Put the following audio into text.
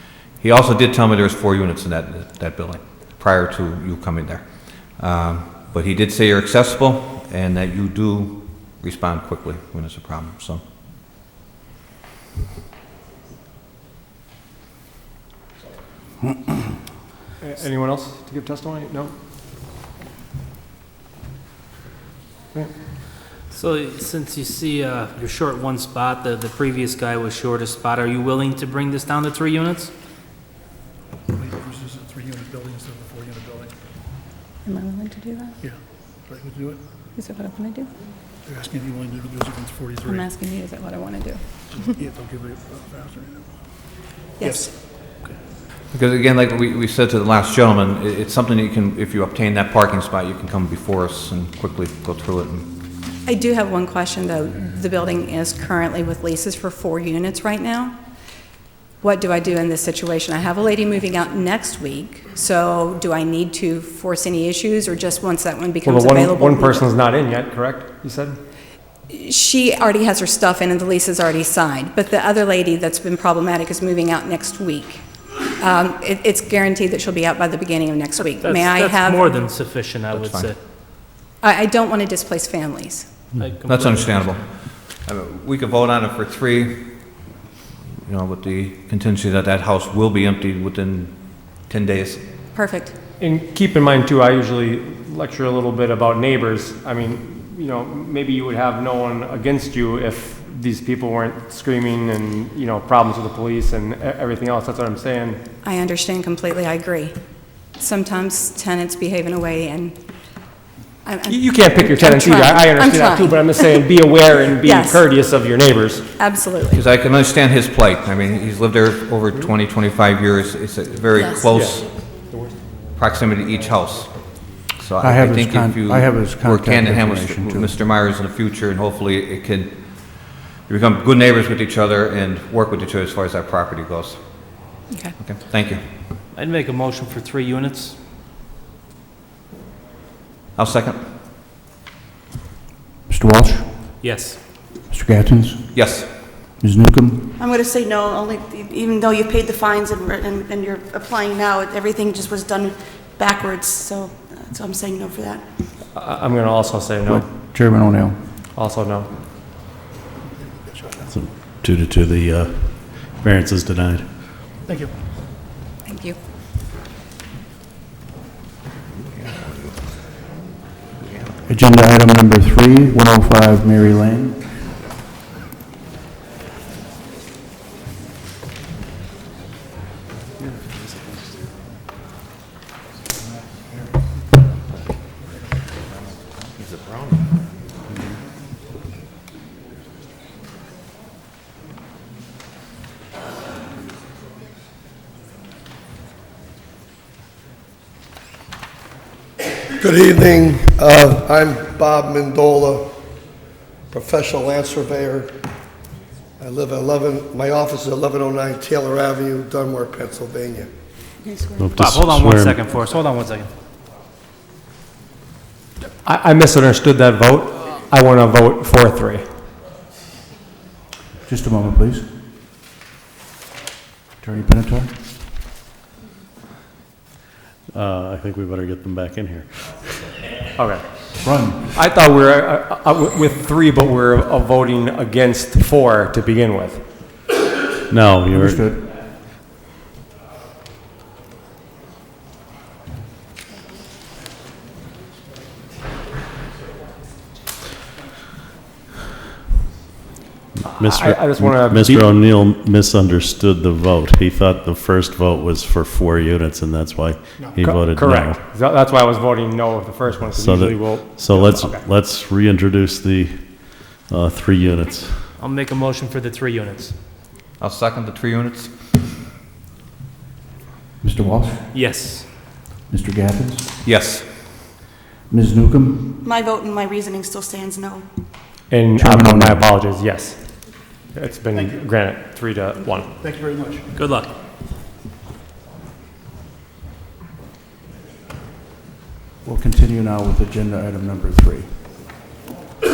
he also did tell me there was four units in that, that building prior to you coming there. Um, But he did say you're accessible and that you do respond quickly when there's a problem, so. A- Anyone else to give testimony? No? So since you see uh, you're short one spot, the the previous guy was short a spot, are you willing to bring this down to three units? Only yours is a three-unit building instead of a four-unit building. Am I willing to do that? Yeah, so I can do it. Is that what I want to do? They're asking if you want to do it against I'm 43. asking you, is that what I want to do? Yeah, they'll give it faster. Because again, like we, we said to the last gentleman, i it's something that you can, if you obtain that parking spot, you can come before us and quickly go through it. and- I do have one question, though. The building is currently with leases for four units right now. What do I do in this situation? I have a lady moving out next week, so do I need to force any issues, or just once that one Well, becomes the one, available? one person's not in yet, correct, you said? She already has her stuff in, and the lease is already signed, but the other lady that's been problematic is moving out next week. Um, it- It's guaranteed that she'll be out by the beginning of next week. May That's- I have... That's more than sufficient, I would fine. Hmm. say. I I don't want to displace families. I That's completely- understandable. I mean, We could vote on it for three, you know, with the contingency that that house will be emptied within 10 days. Perfect. And keep in mind too, I usually lecture a little bit about neighbors. I mean, you know, maybe you would have no one against you if these people weren't screaming and, you know, problems with the police and e- everything else. That's what I'm saying. I understand completely, I agree. Sometimes tenants behave in a way, and I'm- You, I'm you can't pick your I'm tenants either. I I trying. I'm understand that too, trying. but I'm just saying, be aware and be Yes. courteous of your neighbors. absolutely, Because I can understand his plight. I mean, he's lived there over 20, 25 years. It's a very Yes. close proximity to each house. So I I have his think con- if you I have his work contact hand in hand with information, with too. Mr. Myers in the future, and hopefully it can, you become good neighbors with each other and work with each other as far as that property goes. okay. Okay, thank you. I'd make a motion for three units. I'll second. Mr. Walsh? Yes. Mr. Gattens? Yes. Ms. Newcomb? I'm going to say no, only, even though you've paid the fines and, and and you're applying now, everything just was done backwards, so, uh, so I'm saying no for that. I, I'm gonna also say no, Chairman O'Neill? also no. Two to two, the uh, variance is denied. Thank you. Thank you. Agenda item number three, 105 Mary Lane. Good evening. Uh, I'm Bob Mendola, professional land surveyor. I live at 11, my office is 1109 Taylor Avenue, Dunmore, Pennsylvania. Hope to Bob, hold on one swear- second for us, hold on one second. I, I misunderstood that vote. I wanna vote for three. Just a moment, please. Attorney Pinatar? Uh, I think we better get them back in here. Okay. Run. I thought we were uh, uh, uh, with three, but we're uh, voting against four to begin with. No, you're, Understood. Mr. I- I just wanna- Mr. O'Neill misunderstood the vote. He thought the first vote was for four units, and that's why he Co- voted no. Correct. So That's why I was voting no of the first one, because So usually that, we'll, so let's, Okay. let's reintroduce the uh, three units. I'll make a motion for the three units. I'll second the three units. Mr. Walsh? Yes. Mr. Gattens? Yes. Ms. Newcomb? My vote and my reasoning still stands no. and Chairman um, my O'Neill. apologies, yes. It's been granted, three to one. Thank you very much. Good luck. We'll continue now with agenda item number three.